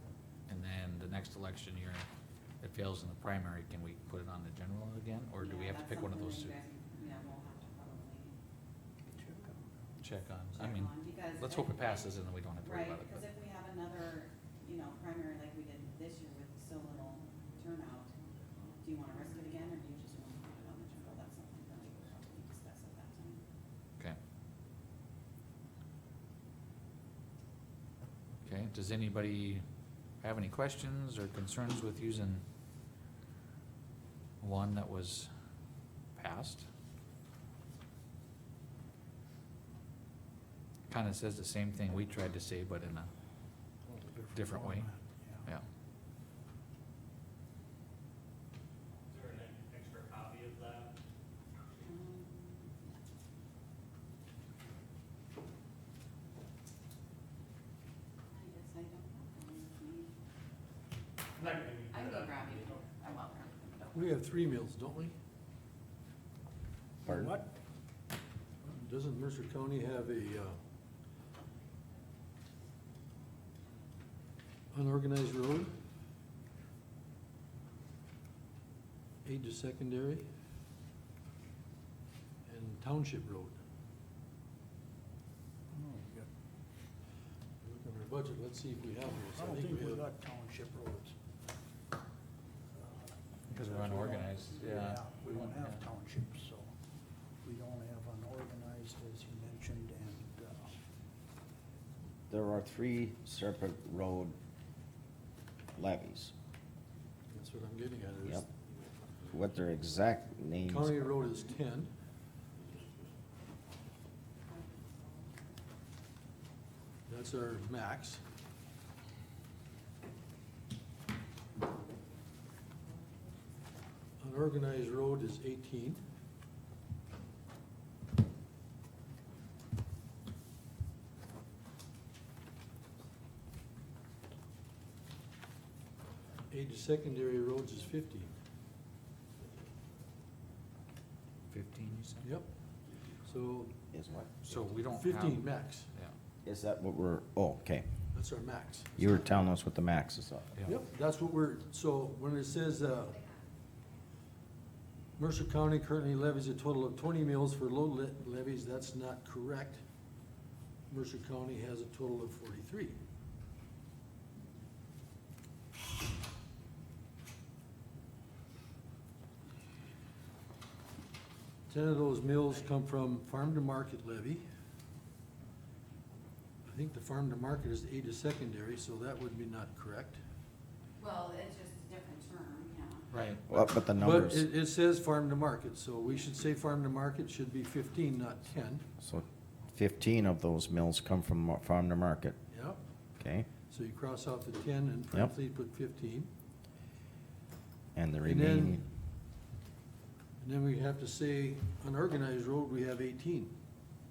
and then the next election year, it fails in the primary, can we put it on the general again, or do we Yeah, have to that's pick one of something those two? that you guys- Yeah, we'll have to probably Check on, I check mean, on, because let's I- hope it passes and then we don't have to worry Right, about it, because but, if we have another, you know, primary like we did this year with so little turnout, do you wanna risk it again, or do you just wanna put it on the general, that's something that we will probably discuss at that time. okay. Okay, does anybody have any questions or concerns with using one that was passed? Kinda says the same thing we tried to say, but in a Different way. Yeah. Is there an extra copy of that? Um, I guess I don't have one with me. I'm not gonna need I can go that. grab you, I will grab you. but don't- We have three meals, don't we? Pardon? What? Doesn't Mercer County have a, uh, unorganized road? Aid to secondary? And township road? Look at our budget, let's see if we have those. I don't think we we have- got township roads. Because we're unorganized, yeah. We don't have Yeah. townships, so we don't have unorganized, as you mentioned, and, uh, There are three Serpent Road levies. That's what I'm getting at, is Yep. What their exact names county are. road is ten. That's our max. Unorganized road is eighteen. Aid to secondary roads is fifteen. Fifteen, you said? Yep. So Is what, So we don't have. fifteen max, Yeah, is that what we're, oh, okay. that's our max. You were telling us what the maxes are. yeah. Yep, that's what we're, so when it says, uh, Mercer County currently levies a total of twenty mills for low le- levies, that's not correct. Mercer County has a total of forty-three. Ten of those mills come from farm-to-market levy. I think the farm-to-market is aid to secondary, so that would be not correct. Well, it's just a different term, yeah. Right, What, but the But numbers, it, it says farm to market, so we should say farm to market should be fifteen, not ten. so fifteen of those mills come from mar- farm to market, Yep. okay? So you cross out the ten and parentheses put fifteen. And the And then- remaining, And then we have to say unorganized road, we have eighteen.